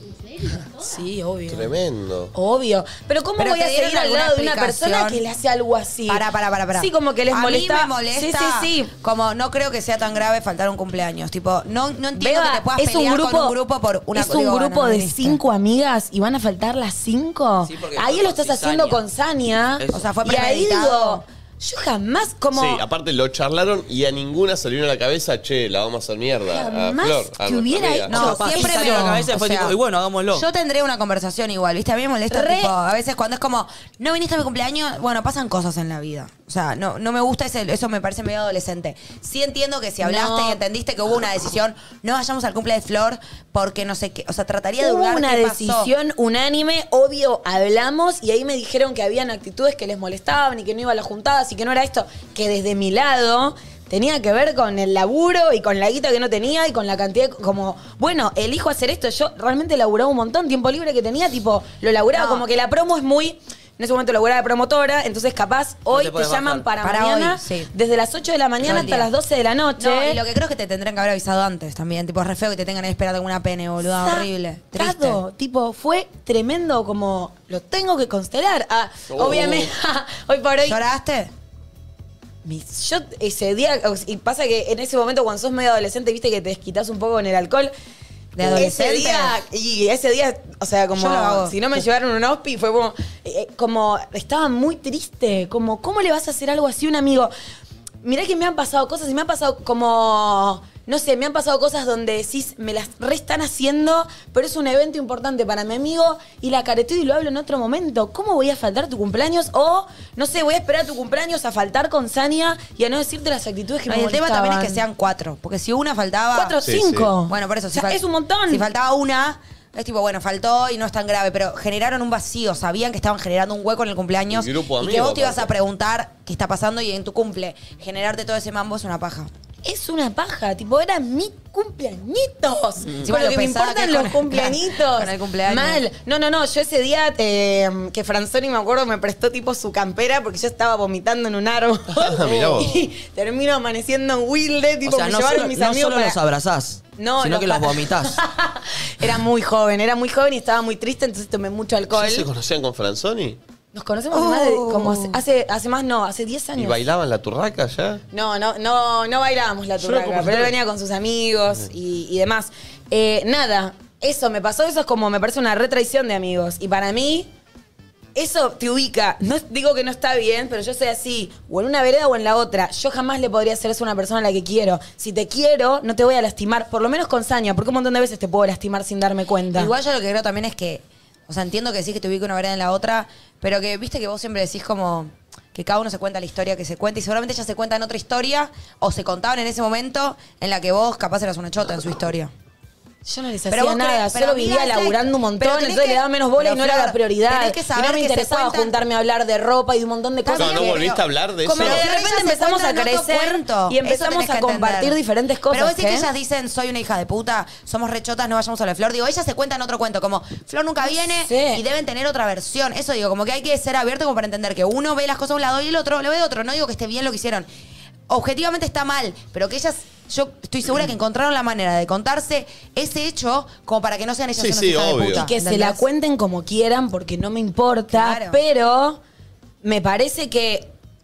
Sí, obvio. Tremendo. Obvio. Pero ¿cómo Pero voy te a dieron seguir al alguna lado de una explicación. persona que le hace algo así? Para, para, para, para. Sí, como que les a molesta. Mí me molesta. Sí, sí, sí. Como no creo que sea tan grave faltar un cumpleaños. Tipo, no, no entiendo Beba, que te puedas es un pelear grupo, con un grupo por una es un digo, grupo no, no de viniste. cinco amigas y van a faltar las cinco. Sí, porque ahí fue lo con estás haciendo cizaña. con Sania. Eso. O sea, fue y ahí premeditado. digo, yo jamás como Sí, aparte lo charlaron y a ninguna salió a la cabeza, che, la vamos a hacer mierda. A Jamás Flor, a que nuestra hubiera amiga". hecho- No, Capaz siempre que me salió la cabeza y fue tipo, y bueno, hagámoslo. Yo tendré una conversación igual, ¿viste? A mí me molesta, Re. tipo, a veces cuando es como, no viniste a mi cumpleaños, bueno, pasan cosas en la vida. O sea, no, no me gusta ese, eso me parece medio adolescente. Sí entiendo que si hablaste No. y entendiste que hubo una decisión, no vayamos al cumple de Flor porque no sé qué. O sea, trataría de Hubo hurgar una qué pasó. decisión unánime, obvio, hablamos y ahí me dijeron que habían actitudes que les molestaban y que no iba a las juntadas y que no era esto, que desde mi lado tenía que ver con el laburo y con la guita que no tenía y con la cantidad, de- como, bueno, elijo hacer esto, yo realmente laburaba un montón, tiempo libre que tenía, tipo, lo laburaba, No. como que la promo es muy... En ese momento laburaba de promotora, entonces capaz hoy te podés llaman bajar. para, Para mañana, hoy, sí. desde las 8 de la Todo mañana el hasta día. las 12 de la noche. No, y lo que creo es que te tendrían que haber avisado antes también. Tipo, es re feo que te tengan ahí esperando alguna pene, boluda, horrible. Triste. Sacado. Tipo, fue tremendo como lo tengo que constelar. Ah, Oh. Obviamente, hoy por hoy. ¿Lloraste? mis- yo ese día, y pasa que en ese momento cuando sos medio adolescente, viste que te desquitas un poco con el alcohol. ¿De Ese adolescente? día, y ese día, o sea, como Yo lo hago. si no me llevaron un hospi, fue como, eh, como estaba muy triste, como, ¿cómo le vas a hacer algo así a un amigo? Mirá que me han pasado cosas y me han pasado como, no sé, me han pasado cosas donde decís, me las re están haciendo, pero es un evento importante para mi amigo y la careteo y lo hablo en otro momento. ¿Cómo voy a faltar tu cumpleaños? O, no sé, voy a esperar tu cumpleaños a faltar con Sania y a no decirte las actitudes que No, me y el tema también es molestaban. que sean cuatro. Porque si una faltaba. Cuatro o Sí, sí. cinco. Bueno, por eso. O sea, fal- es un montón. Si faltaba una, Es tipo, bueno, faltó y no es tan grave, pero generaron un vacío, sabían que estaban generando un hueco en el cumpleaños Y grupo y que amigo, vos te ibas a aparte. preguntar qué está pasando y en tu cumple generarte todo ese mambo es una paja. Es una paja, tipo, eran mis cumpleañitos. Mm. Sí, Con bueno, lo que me pensaba importan que los con- cumpleañitos. con el cumpleaños. Mal. No, no, no, yo ese día eh, que Franzoni, me acuerdo, me prestó tipo su campera porque yo estaba vomitando en un árbol. mirá vos. Y termino amaneciendo en Wilde, tipo, o sea, me no llevaron solo, mis no amigos solo para- los abrazás, No, sino que los pa- vomitás. era muy joven, era muy joven y estaba muy triste, entonces tomé mucho alcohol. ¿Sí se conocían con Franzoni? Nos conocemos hace más de- como hace- hace, hace más, no, hace 10 años. ¿Y bailaban la turraca ya? No, no, no, no bailábamos la Yo no turraca, compré. pero él venía con sus amigos y, y demás. Eh, nada, eso me pasó, eso es como, me parece una retraición de amigos. Y para mí, eso te ubica. No es- digo que no está bien, pero yo soy así, o en una vereda o en la otra. Yo jamás le podría hacer eso a una persona a la que quiero. Si te quiero, no te voy a lastimar, por lo menos con saña, porque un montón de veces te puedo lastimar sin darme cuenta. Igual yo lo que creo también es que, o sea, entiendo que decís que te ubica una vereda en la otra, pero que viste que vos siempre decís como que cada uno se cuenta la historia que se cuenta y seguramente ya se cuentan otra historia o se contaban en ese momento en la que vos capaz eras una chota en su historia. Yo no les Pero hacía vos crees- nada, pero solo amiga, vivía es like- laburando un montón, pero tenés entonces que- le daba menos bola y pero no era Flor, la prioridad. tenés que saber y no me que se interesaba cuentan- juntarme a hablar de ropa y de un montón de Está cosas. No, bien, no que- volviste a hablar de eso. Como que de Pero repente ellas se empezamos a cuentan otro crecer cuento. y empezamos Eso tenés a que compartir entender. diferentes cosas. Pero vos decís ¿eh? que ellas dicen, soy una hija de puta, somos rechotas, no vayamos a la Flor. Digo, ellas se cuentan otro cuento, como Flor nunca viene sé. y deben tener otra versión. Eso digo, como que hay que ser abierto como para entender que uno ve las cosas de un lado y el otro lo ve de otro. No digo que esté bien lo que hicieron. Objetivamente está mal, pero que ellas, yo estoy segura que encontraron la manera de contarse ese hecho como para que no sean ellas Sí, unas sí, hijas de obvio. puta. Y que se la ¿entendés? cuenten como quieran porque no me importa, Claro. pero me parece que